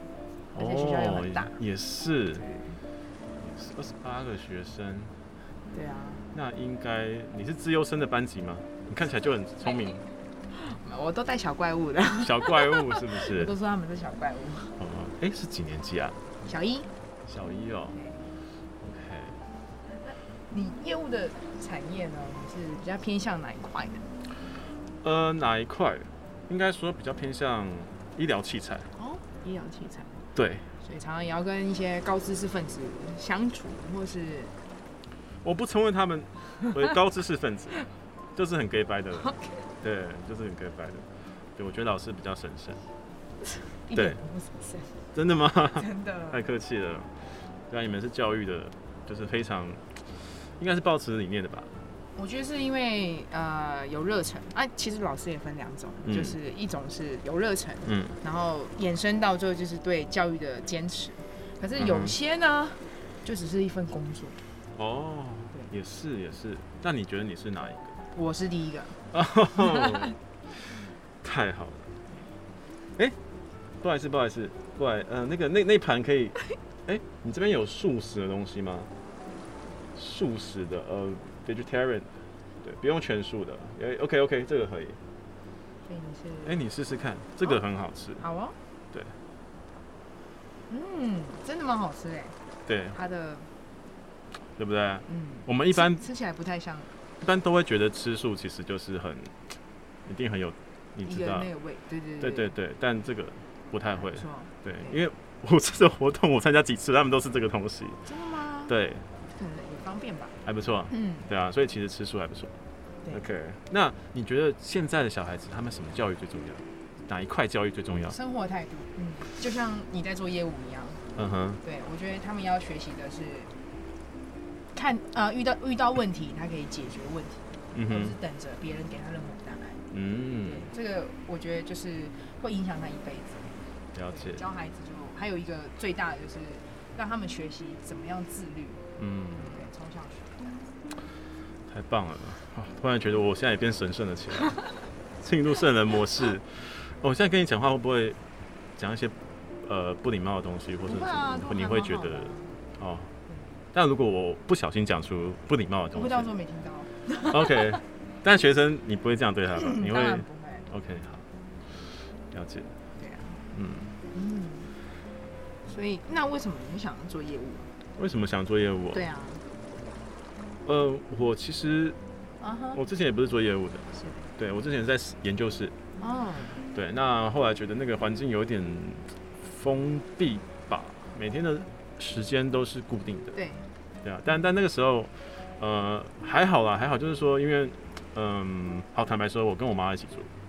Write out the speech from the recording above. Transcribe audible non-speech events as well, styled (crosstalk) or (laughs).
而且学校又很大哦也是。二十八个学生，对啊，那应该你是资优生的班级吗？你看起来就很聪明，我都带小怪物的，小怪物是不 (laughs) 是？都说他们是小怪物。哦，哎，是几年级啊？小一，小一哦。OK，你业务的产业呢，你是比较偏向哪一块的？呃，哪一块？应该说比较偏向医疗器材。哦，医疗器材，对，所以常常也要跟一些高知识分子相处，或 (laughs) 是我不承认他们为高知识分子，就是很 gay 白的人。对，就是很 gay 白的。对，我觉得老师比较神圣。一对点都不神圣，真的吗？真的 (laughs) 太客气了。对啊，你们是教育的，就是非常，应该是抱持理念的吧？我觉得是因为呃有热忱啊，其实老师也分两种，嗯就是一种是有热忱，嗯，然后衍生到最后就是对教育的坚持。可是嗯有哼些呢，就只是一份工作。哦，也是也是。那你觉得你是哪一个？我是第一个，哦，太好了。哎、不好意思，不好意思，过来，呃，那个那那盘可以，哎、你这边有素食的东西吗？素食的，呃，vegetarian，对，不用全素的。哎、o k OK，这个可以。所以你是哎、你试试看，这个很好吃。好哦。对。嗯，真的蛮好吃哎，对，它的对不对？嗯，我嗯们一般吃起来不太像一般都会觉得吃素其实就是很，一定很有，你一知个道那，个味，对对对对对，但这个不太会没，错，对，因为我这个活动我参加几次，他们都是这个东西，真的吗？，对，可能也方便吧。还不错，嗯，对啊，所以其实吃素还不错。对 OK，那你觉得现在的小孩子他们什么教育最重要？哪一块教育最重要？生活态度，嗯，就像你在做业务一样，嗯哼，对我觉得他们要学习的是看呃遇到遇到问题，他可以解决问题，嗯而不是哼，等着别人给他任何答案。嗯对，，这个我觉得就是会影响他一辈子。了对解，教孩子就还有一个最大的就是让他们学习怎么样自律，嗯，对，从小学这样子。太棒了！啊突然觉得我现在也变神圣了起来， (laughs) 进入圣人模式。哦我现在跟你讲话会不会讲一些呃不礼貌的东西，或者不会啊，是都你还会蛮觉好的得哦？但如果我不小心讲出不礼貌的东我会西当做没听到， ，OK，但学生你不会这样对他吧？你会嗯当然不会， OK 好，了解。对啊，嗯，嗯。所以那为什么你想做业务？为什么想做业务、对，啊，呃，我其实啊哈，我之前也不是做业务的，是的，对我之前在研究室，哦，对，那后来觉得那个环境有点封闭吧，每天的时间都是固定的，对，对啊，但但那个时候，呃，还好啦，还好，就是说，因为，嗯，好，坦白说，我跟我妈一起住，